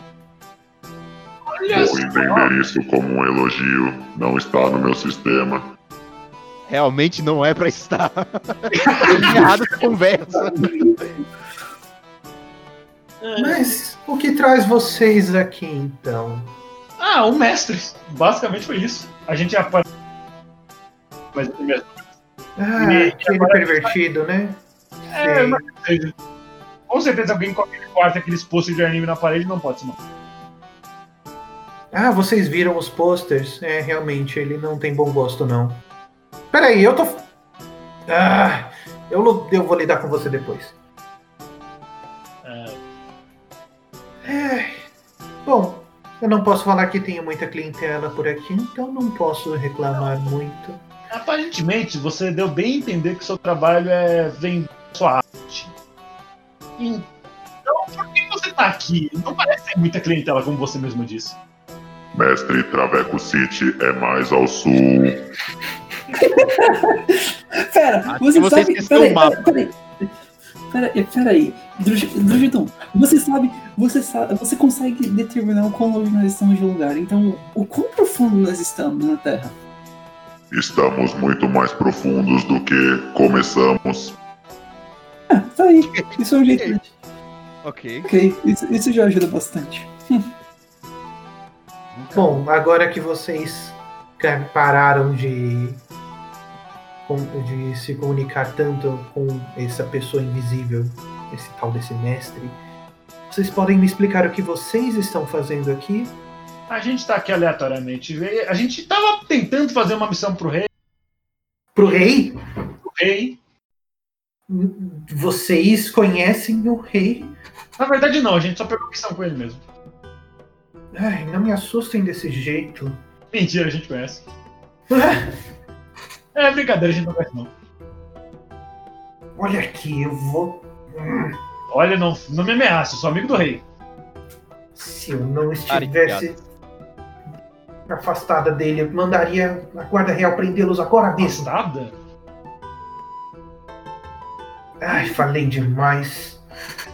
Olha Vou só. entender isso como um elogio. Não está no meu sistema. Realmente não é pra estar. Tem errado essa conversa. É. Mas o que traz vocês aqui então? Ah, o mestre. Basicamente foi isso. A gente aparece. Mas o mestre. Ah, E- aquele pervertido, né? É, Sim. mas, com certeza alguém com aquele quarto, aqueles pôster de anime na parede não pode se matar. Ah, vocês viram os posters? É, realmente, ele não tem bom gosto, não. Peraí, eu tô. Ah, eu, lu- eu vou lidar com você depois. É, Bom, eu não posso falar que tenho muita clientela por aqui, então não posso reclamar muito. Aparentemente, você deu bem a entender que seu trabalho é vender sua arte. Então, por que você tá aqui? Não parece ter muita clientela, como você mesmo disse. Mestre Traveco City é mais ao sul. Pera, Aqui você você sabe. esqueceu Peraí, peraí, o peraí. Peraí, peraí. Drugiton, você sabe, você sabe. Você consegue determinar o quão longe nós estamos de um lugar. Então, o quão profundo nós estamos na Terra? Estamos muito mais profundos do que começamos. Ah, tá aí. Isso é um jeito. de- ok. Ok, isso, isso já ajuda bastante. Bom, agora que vocês ca- pararam de, com- de se comunicar tanto com essa pessoa invisível, esse tal desse mestre, vocês podem me explicar o que vocês estão fazendo aqui? A gente tá aqui aleatoriamente. A gente tava tentando fazer uma missão pro rei. Pro rei? Pro rei. Vocês conhecem o rei? Na verdade, não. A gente só pegou missão com ele mesmo. Ai, não me assustem desse jeito. Ah, Mentira, a gente conhece. É brincadeira, a gente não conhece, não. Olha aqui, eu vou. Hum, Olha, não, não me ameaça, eu sou amigo do rei. Se eu não Cara, que estivesse afastada dele, eu mandaria a guarda real prendê-los agora mesmo. Gostada? Ai, falei demais.